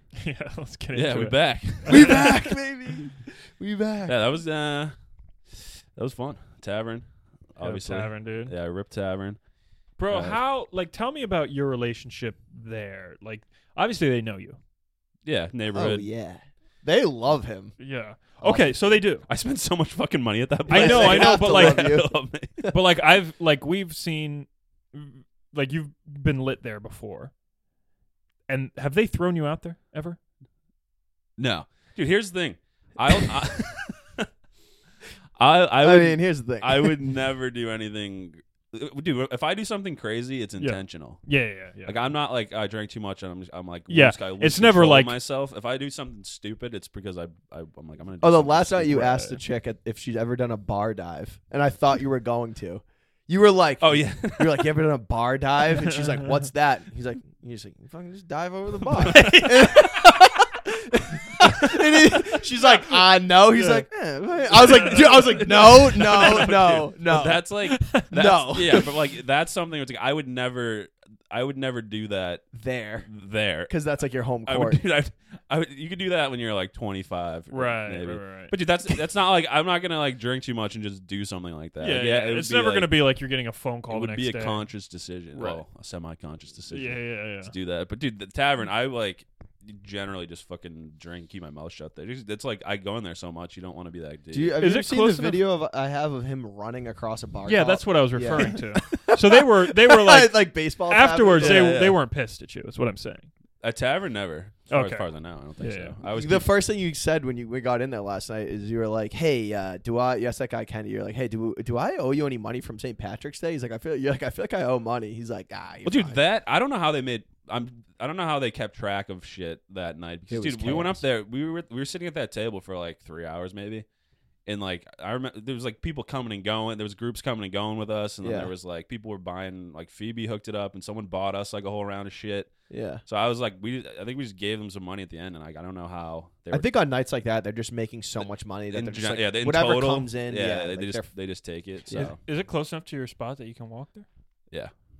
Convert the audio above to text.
yeah, let's get Yeah, into we it. back. We back, baby. We back. yeah, that was uh, that was fun. Tavern, Go obviously. tavern, dude. Yeah, Rip Tavern. Bro, Uh, how like tell me about your relationship there. Like obviously they know you. Yeah, Oh neighborhood. yeah, they love him. Yeah. Okay, so they do. I spent so much fucking money at that place. I know, They I know, have but to like love you. Love me. but like I've like we've seen like you've been lit there before. And have they thrown you out there ever? No, dude. Here's the thing. I'll, I, I, I I would, mean, here's the thing. I would never do anything. uh, Dude, if I do something crazy, it's intentional. Yeah, yeah, yeah. Like I'm not like I drank too much and I'm I'm like Yeah, loose, I lose it's never control of like- myself. If I do something stupid, it's because I, I I'm like I'm gonna. Do Oh, the something last night you stupid. asked the chick at- if she'd ever done a bar dive, and I thought you were going to. You were like, Oh yeah, you were like, you ever done a bar dive? And she's like, what's that? He's like, he's like, you fucking just dive over the bar. and he, she's like, I know. He's like, eh, eh. I was like, dude, I was like, no, Oh, no, no, no. that's like that's, No. Yeah, but like that's something. It's like I would never, I would never do that there, there. because that's like your home I court. would do that. I would, you could do that when you're like 25, Right, Maybe. right, right, right. But dude, that's that's not like I'm not gonna like drink too much and just do something like that. yeah, Like, yeah. it would It's be, never like- gonna be like you're getting a phone It call the would next be a day. conscious decision, Right. well, a semi-conscious decision yeah, yeah, yeah. to do that. But dude, the tavern, I like generally just fucking drink, keep my mouth shut. There, Just- it's like I go in there so much, you don't want to be that dude. Do you, have Is you it ever seen the close enough- video of I have of him running across a bar? Yeah, top? that's what I was Yeah. referring to. So they were they were like, like baseball. tap. afterwards Yeah, they yeah. they weren't pissed at you. Is what I'm saying. a tavern, never. As far, Okay. as, far as I know, I don't think Yeah, so. yeah. I was the first thing you said when you we got in there last night is you were like, "Hey, uh, do I?" Yes, that guy Kenny. You're like, "Hey, do do I owe you any money from St. Patrick's Day?" He's like, "I feel." You're like, "I feel like I owe money." He's like, "Ah, you're well, dude, fine." that I don't know how they made. I'm I don't know how they kept track of shit that night. Because, was dude, we went chaos. up there. We were we were sitting at that table for like three hours maybe, and like I remember there was like people coming and going. There was groups coming and going with us, and then Yeah. there was like people were buying like Phoebe hooked it up, and someone bought us like a whole round of shit. yeah." So I was like, we I think we just gave them some money at the end, and like I don't know how they were. I think on nights like that, they're just making so much money that in they're just gen- like, yeah, in whatever total, comes in, yeah, like they, they they're- just they just take it. So Yeah. Is it close enough to your spot that you can walk there? yeah,